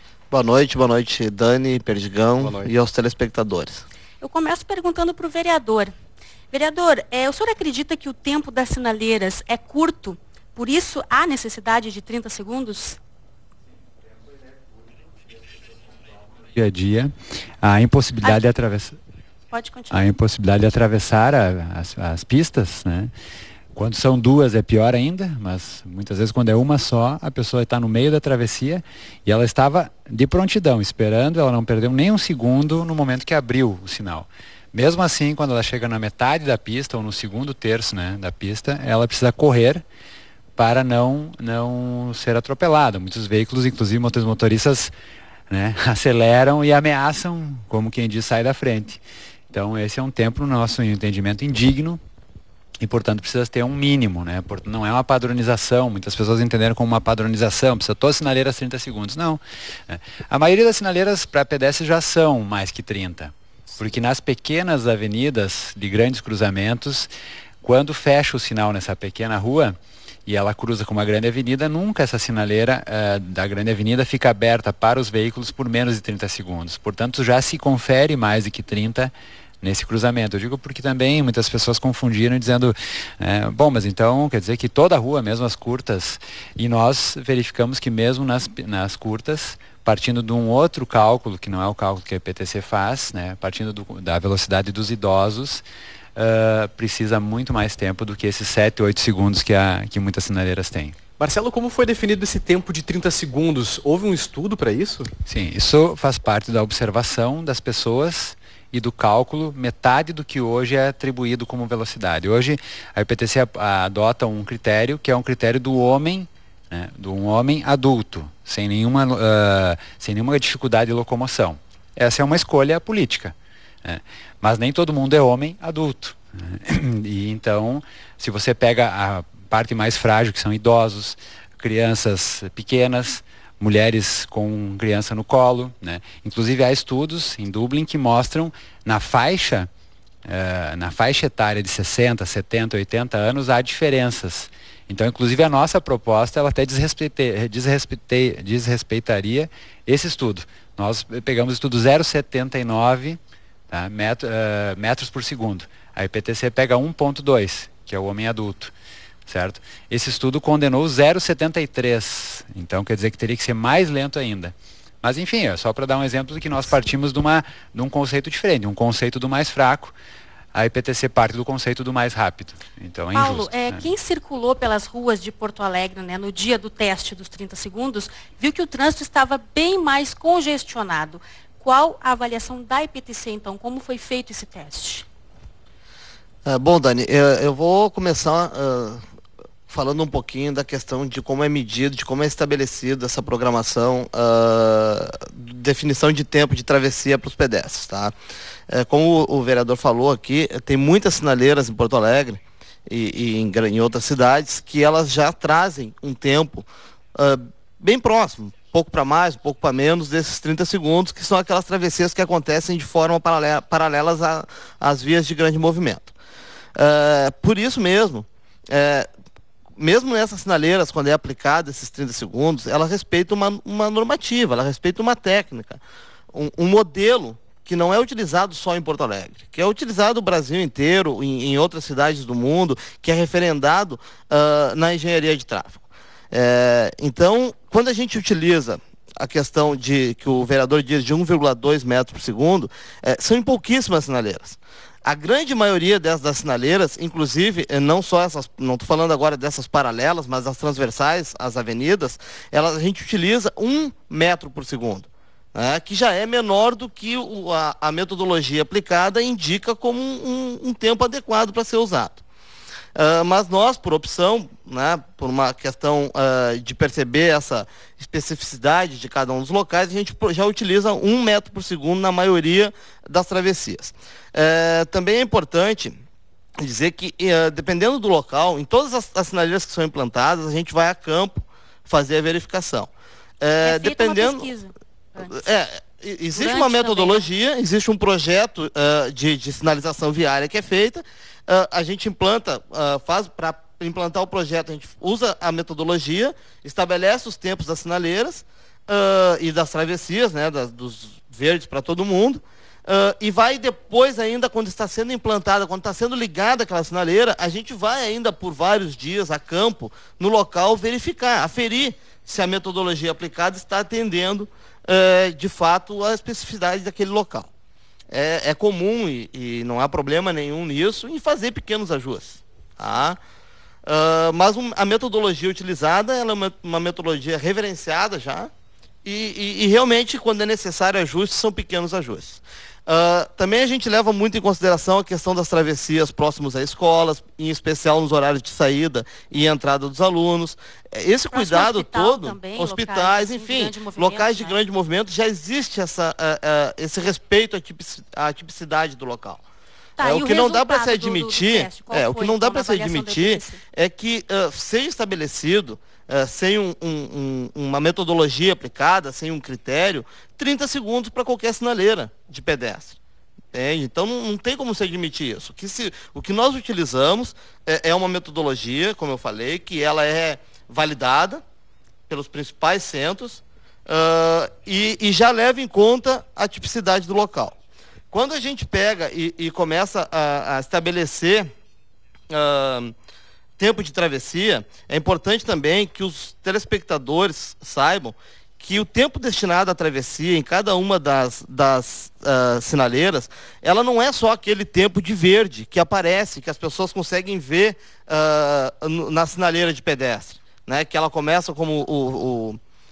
Boa noite, boa noite, Dani, Perdigão e aos telespectadores. Eu começo perguntando para o vereador. Vereador, é, o senhor acredita que o tempo das sinaleiras é curto, por isso há necessidade de 30 segundos? Dia a dia, a impossibilidade a... de atravessar. Pode continuar. A impossibilidade de atravessar a, as, as pistas, né? Quando são duas é pior ainda, mas muitas vezes quando é uma só, a pessoa está no meio da travessia e ela estava de prontidão, esperando, ela não perdeu nem um segundo no momento que abriu o sinal. Mesmo assim, quando ela chega na metade da pista ou no segundo terço né, da pista, ela precisa correr para não, não ser atropelada. Muitos veículos, inclusive muitos motoristas, né, aceleram e ameaçam, como quem diz, sai da frente. Então esse é um tempo, no nosso entendimento, indigno e portanto precisa ter um mínimo, né? Não é uma padronização, muitas pessoas entenderam como uma padronização, precisa todas as sinaleiras 30 segundos. Não. Né. A maioria das sinaleiras para pedestres já são mais que 30. Porque nas pequenas avenidas de grandes cruzamentos, quando fecha o sinal nessa pequena rua e ela cruza com uma grande avenida, nunca essa sinaleira uh, da grande avenida fica aberta para os veículos por menos de 30 segundos. Portanto, já se confere mais do que 30 nesse cruzamento. Eu digo porque também muitas pessoas confundiram dizendo, é, bom, mas então quer dizer que toda a rua, mesmo as curtas, e nós verificamos que mesmo nas, nas curtas, partindo de um outro cálculo, que não é o cálculo que a PTC faz, né, partindo do, da velocidade dos idosos, uh, precisa muito mais tempo do que esses 7, 8 segundos que, a, que muitas sinaleiras têm. Marcelo, como foi definido esse tempo de 30 segundos? Houve um estudo para isso? Sim, isso faz parte da observação das pessoas e do cálculo, metade do que hoje é atribuído como velocidade. Hoje a IPTC adota um critério que é um critério do homem né, de um homem adulto, sem nenhuma, uh, sem nenhuma dificuldade de locomoção. Essa é uma escolha política. Né? Mas nem todo mundo é homem adulto. Né? E então, se você pega a parte mais frágil, que são idosos, crianças pequenas, mulheres com criança no colo, né? Inclusive há estudos em Dublin que mostram na faixa, uh, na faixa etária de 60, 70, 80 anos, há diferenças então, inclusive, a nossa proposta ela até desrespeitaria esse estudo. Nós pegamos o estudo 0,79 tá, metro, uh, metros por segundo. A IPTC pega 1,2, que é o homem adulto. Certo? Esse estudo condenou 0,73. Então, quer dizer que teria que ser mais lento ainda. Mas, enfim, é só para dar um exemplo de que nós partimos de, uma, de um conceito diferente, um conceito do mais fraco a IPTC parte do conceito do mais rápido. Então é Paulo, injusto. É, né? quem circulou pelas ruas de Porto Alegre né, no dia do teste dos 30 segundos, viu que o trânsito estava bem mais congestionado. Qual a avaliação da IPTC, então? Como foi feito esse teste? É, bom, Dani, eu, eu vou começar uh, falando um pouquinho da questão de como é medido, de como é estabelecida essa programação, uh, definição de tempo de travessia para os pedestres, tá? É, como o, o, vereador falou aqui, tem muitas sinaleiras em Porto Alegre e, e em, em, outras cidades que elas já trazem um tempo uh, bem próximo, pouco para mais, pouco para menos desses 30 segundos, que são aquelas travessias que acontecem de forma paralela, paralelas às vias de grande movimento. Uh, por isso mesmo, uh, mesmo nessas sinaleiras, quando é aplicado esses 30 segundos, ela respeita uma, uma normativa, ela respeita uma técnica, um, um modelo que não é utilizado só em Porto Alegre, que é utilizado no Brasil inteiro, em, em outras cidades do mundo, que é referendado uh, na engenharia de tráfego. É, então, quando a gente utiliza a questão de que o vereador diz de 1,2 metros por segundo, é, são em pouquíssimas sinaleiras. A grande maioria dessas das sinaleiras, inclusive, eh, não só essas, não estou falando agora dessas paralelas, mas as transversais, as avenidas, elas, a gente utiliza um metro por segundo né, que já é menor do que o, a, a, metodologia aplicada indica como um, um, um tempo adequado para ser usado. Uh, mas nós, por opção, né, por uma questão uh, de perceber essa especificidade de cada um dos locais, a gente já utiliza um metro por segundo na maioria das travessias. Uh, também é importante dizer que, uh, dependendo do local, em todas as, as que são implantadas, a gente vai a campo fazer a verificação. É, é dependendo. É, existe Durante uma metodologia, também. existe um projeto uh, de, de, sinalização viária que é feita. Uh, a gente implanta, faz para implantar o projeto, a gente usa a metodologia, estabelece os tempos das sinaleiras e das travessias, né, das, dos verdes para todo mundo. Uh, e vai depois ainda, quando está sendo implantada, quando está sendo ligada aquela sinaleira, a gente vai ainda por vários dias a campo, no local, verificar, aferir se a metodologia aplicada está atendendo uh, de fato a especificidade daquele local. É, é comum e, e, não há problema nenhum nisso em fazer pequenos ajustes. Tá? Uh, mas um, a metodologia utilizada é uma, uma metodologia reverenciada já, e, e, e, realmente, quando é necessário ajustes, são pequenos ajustes. Uh, também a gente leva muito em consideração a questão das travessias próximos a escolas, em especial nos horários de saída e entrada dos alunos. Esse Próximo cuidado todo, também, hospitais, locais, enfim, de locais de né? grande movimento, já existe essa, uh, uh, esse respeito à, tipic, à tipicidade do local. Tá, é, o que não dá para se admitir, do, do é, o que não dá então, para se admitir é que seja estabelecido uh, sem um, um, uma metodologia aplicada, sem um critério, 30 segundos para qualquer sinaleira de pedestre. É, então não, não, tem como se admitir isso. O que, se, o que nós utilizamos é, é, uma metodologia, como eu falei, que ela é validada pelos principais centros uh, e, e, já leva em conta a tipicidade do local. Quando a gente pega e, e começa a, a estabelecer uh, tempo de travessia, é importante também que os telespectadores saibam que o tempo destinado à travessia em cada uma das, das uh, sinaleiras, ela não é só aquele tempo de verde que aparece, que as pessoas conseguem ver uh, na sinaleira de pedestre. Né? Que ela começa, como o, o